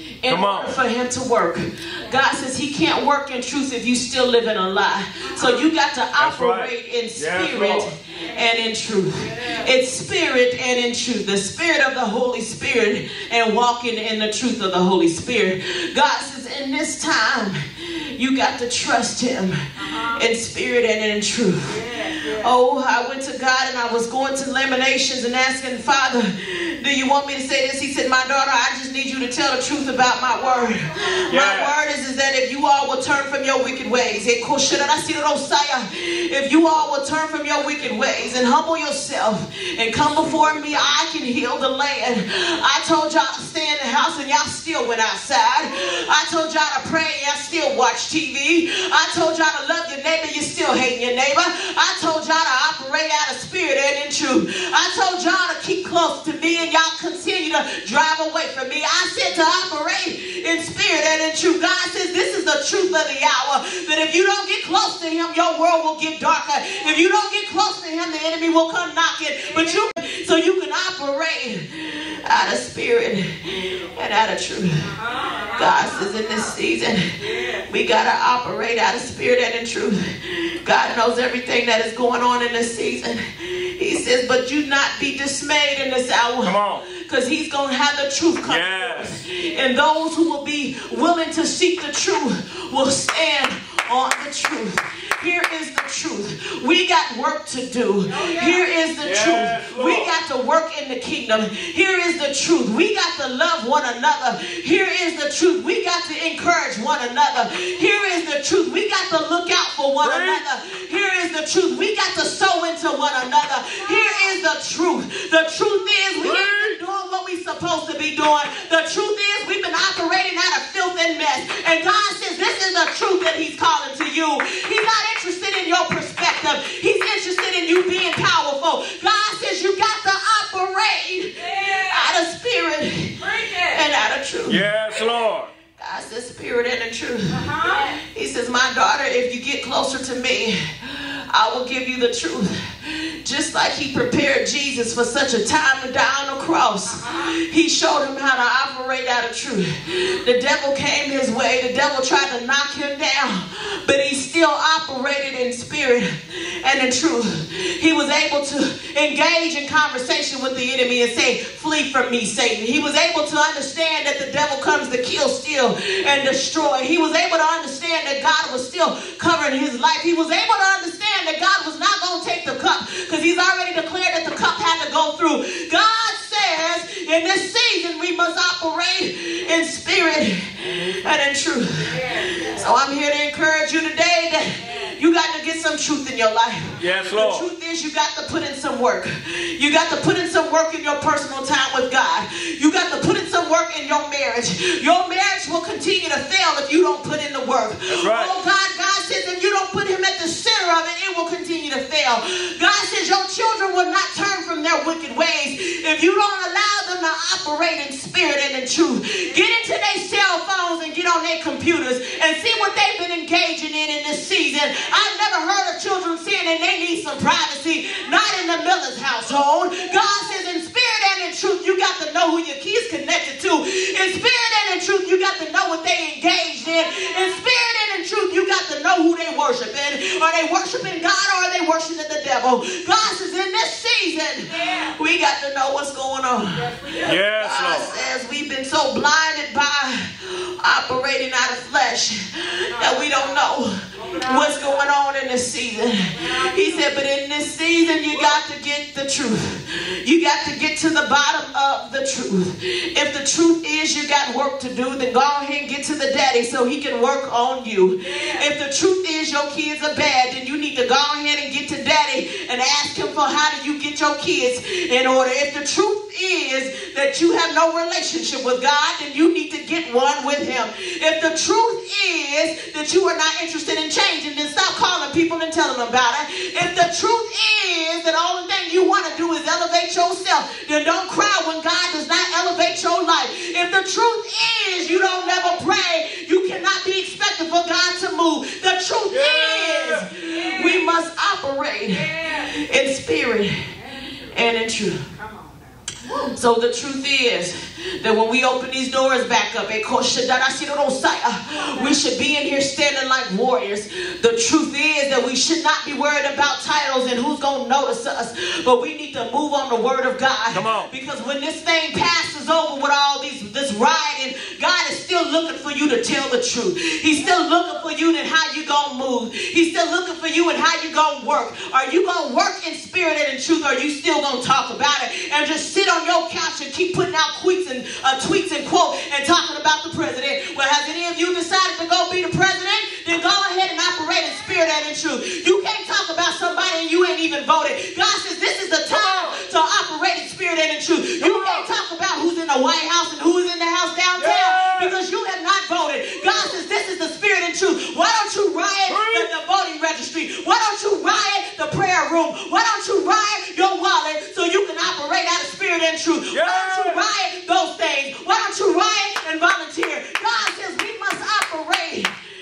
in Come on. order for him to work. God says he can't work in truth if you still live in a lie. So you got to That's operate right. in spirit. And in truth. It's spirit and in truth. The spirit of the Holy Spirit and walking in the truth of the Holy Spirit. God says in this time, you got to trust him uh-huh. in spirit and in truth. Oh, I went to God and I was going to Lamentations and asking, Father, do you want me to say this? He said, My daughter, I just need you to tell the truth about my word. My word is, is that if you all will turn from your wicked ways, eh, if you all will turn from your wicked ways and humble yourself and come before me, I can heal the land. I told y'all to stay in the house and y'all still went outside. I told y'all to pray and y'all still watch TV. I told y'all to love your neighbor, you still hating your neighbor. I told y'all to operate out of spirit and in truth. I told y'all to keep close to me and y'all continue to drive away from me. I said to operate in spirit and in truth. God says this is the truth of the hour. That if you don't get close to him, your world will get darker. If you don't get close to him, the enemy will come knocking. But you so you can operate out of spirit and out of truth. God says in this season, we gotta operate out of spirit and in truth. God knows everything that is going on in this season. He says, but you not be dismayed in this hour. Come on. Because he's going to have the truth come Yes. forth. And those who will be willing to seek the truth will stand on the truth. Here is the truth. We got work to do. Oh, Here is the Yes, truth. We got to work in the kingdom. Here is the truth. We got to love one another. Here is the truth. We got to encourage one another. Here is the truth. We got to look out for one another. Here is the truth. We got to sow into one another. Here is the truth. The truth is we ain't doing what we're supposed to be doing. The truth is we've been operating out of filth and mess. And God says this is the truth that He's calling to you. He's not interested in your perspective. He's interested in you being powerful. God says you got to operate out of spirit it. and out of truth. Yes, Lord. God says spirit and the truth. Uh-huh. He says, My daughter, if you get closer to me, I will give you the truth. Just like he prepared Jesus for such a time to die on the cross, he showed him how to operate out of truth. The devil came his way, the devil tried to knock him down, but he still operated in spirit and in truth. He was able to engage in conversation with the enemy and say, Flee from me, Satan. He was able to understand that the devil comes to kill, steal, and destroy. He was able to understand that God was still covering his life. He was able to understand that God was not going to take the cup because he's already declared that the cup had to go through. God says in this season we must operate in spirit and in truth. So I'm here to encourage you today that you got to get some truth in your life. Yes, Lord. The truth is you got to put in some work. You got to put in some work in your personal time with God. You got to put in some work in your marriage. Your marriage will continue to fail if you don't put in the work. That's right. Oh God, God says if you don't put him at the center of it, it will continue to fail. God says your children will not turn from their wicked ways if you don't allow them to operate in spirit and in truth. Get into their cell phones and get on their computers and see what they've been engaging in in this season. I've never heard of children saying that they need some privacy, not in the Miller's household. God says in spirit and in truth, you got to know who your kids connected to. In spirit and in truth, you got to know what they engaged in. In spirit and in truth, you got to know who they worshiping. Are they worshiping God or are they worshiping the devil? God says in this season, we got to know what's going on. Yes, God Lord. says we've been so blinded by operating out of flesh that we don't know what's going on in this season. He said, but in this season, you got to get the truth. You got to get to the bottom of the truth. If the truth is you got work to do, then go ahead and get to the daddy so he can work on you. If the truth is your kids are bad, then you need to go ahead and get to daddy and ask him for how do you get your kids in order. If the truth is that you have no relationship with God, then you need to get one with him. If the truth is that you are not interested in changing, then stop calling people and telling them about it. If the truth is that all the thing you want to do is elevate yourself, then don't cry when God does not elevate your life. If the truth is you don't never pray, you cannot be expected for God to move. The truth Yeah. is we must operate in spirit and in truth. Come on now. So the truth is that when we open these doors back up, eh, we should be in here standing like warriors. The truth is that we should not be worried about titles and who's going to notice us, but we need to move on the word of God. Come on. Because when this thing passes over with all these this rioting, God is still looking for you to tell the truth. He's still looking for you and how you gonna move. He's still looking for you and how you gonna work. Are you gonna work in spirit and in truth, or are you still gonna talk about it and just sit on your couch and keep putting out tweets and uh, tweets and quote and talking about the president? Well, has any of you decided to go be the president? Then go ahead and operate in spirit and in truth. You can't talk about somebody and you ain't even voted. God says this is the time to operate in spirit and in truth. You can't talk about who's in the White House and who's in the house downtown Yeah. because you have not voted. God says this is the spirit and truth. Why don't you riot the, the voting registry? Why don't you riot the prayer room? Why don't you riot your wallet so you can operate out of spirit and truth? Why don't you Yeah. riot those things? Why don't you riot and volunteer? God says we must operate